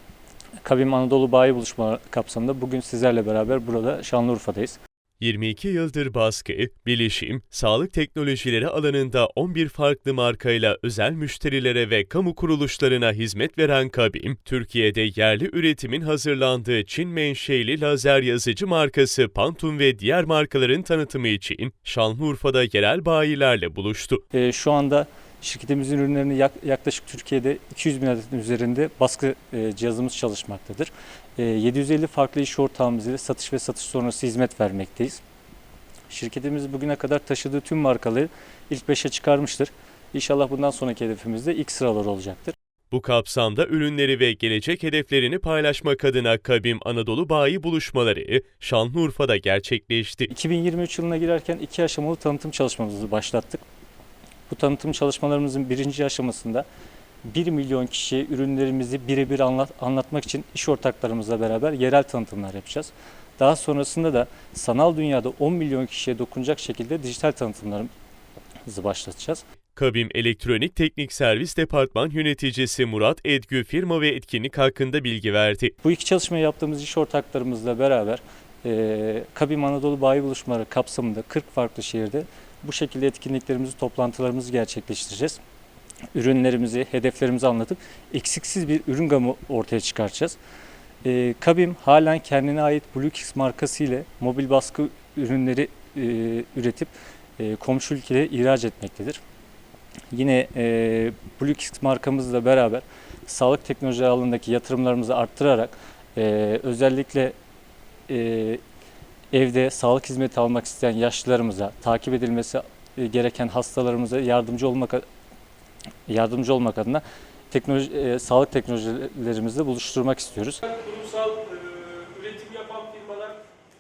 Kabim Anadolu Bayi Buluşma kapsamında bugün sizlerle beraber burada Şanlıurfa'dayız. 22 yıldır baskı, bilişim, sağlık teknolojileri alanında 11 farklı markayla özel müşterilere ve kamu kuruluşlarına hizmet veren Kabim, Türkiye'de yerli üretimin hazırlandığı Çin menşeli lazer yazıcı markası Pantum ve diğer markaların tanıtımı için Şanlıurfa'da yerel bayilerle buluştu. E, şu anda şirketimizin ürünlerini yak- yaklaşık Türkiye'de 200 bin adetin üzerinde baskı e, cihazımız çalışmaktadır. E, 750 farklı iş ortağımız ile satış ve satış sonrası hizmet vermekteyiz. Şirketimiz bugüne kadar taşıdığı tüm markaları ilk 5'e çıkarmıştır. İnşallah bundan sonraki hedefimiz de ilk sıralar olacaktır. Bu kapsamda ürünleri ve gelecek hedeflerini paylaşmak adına Kabim Anadolu Bayi buluşmaları Şanlıurfa'da gerçekleşti. 2023 yılına girerken iki aşamalı tanıtım çalışmamızı başlattık. Bu tanıtım çalışmalarımızın birinci aşamasında 1 milyon kişiye ürünlerimizi birebir anlat, anlatmak için iş ortaklarımızla beraber yerel tanıtımlar yapacağız. Daha sonrasında da sanal dünyada 10 milyon kişiye dokunacak şekilde dijital tanıtımlarımızı başlatacağız. Kabim Elektronik Teknik Servis Departman Yöneticisi Murat Edgü firma ve etkinlik hakkında bilgi verdi. Bu iki çalışmayı yaptığımız iş ortaklarımızla beraber e, Kabim Anadolu Bayi Buluşmaları kapsamında 40 farklı şehirde bu şekilde etkinliklerimizi, toplantılarımızı gerçekleştireceğiz. Ürünlerimizi, hedeflerimizi anlatıp eksiksiz bir ürün gamı ortaya çıkartacağız. E, Kabim halen kendine ait BlueKix markası ile mobil baskı ürünleri e, üretip e, komşu ülkelere ihraç etmektedir. Yine e, BlueKix markamızla beraber sağlık teknolojileri alanındaki yatırımlarımızı arttırarak e, özellikle e, evde sağlık hizmeti almak isteyen yaşlılarımıza, takip edilmesi e, gereken hastalarımıza yardımcı olmak yardımcı olmak adına teknoloji, e, sağlık teknolojilerimizle buluşturmak istiyoruz. kurumsal e, üretim yapan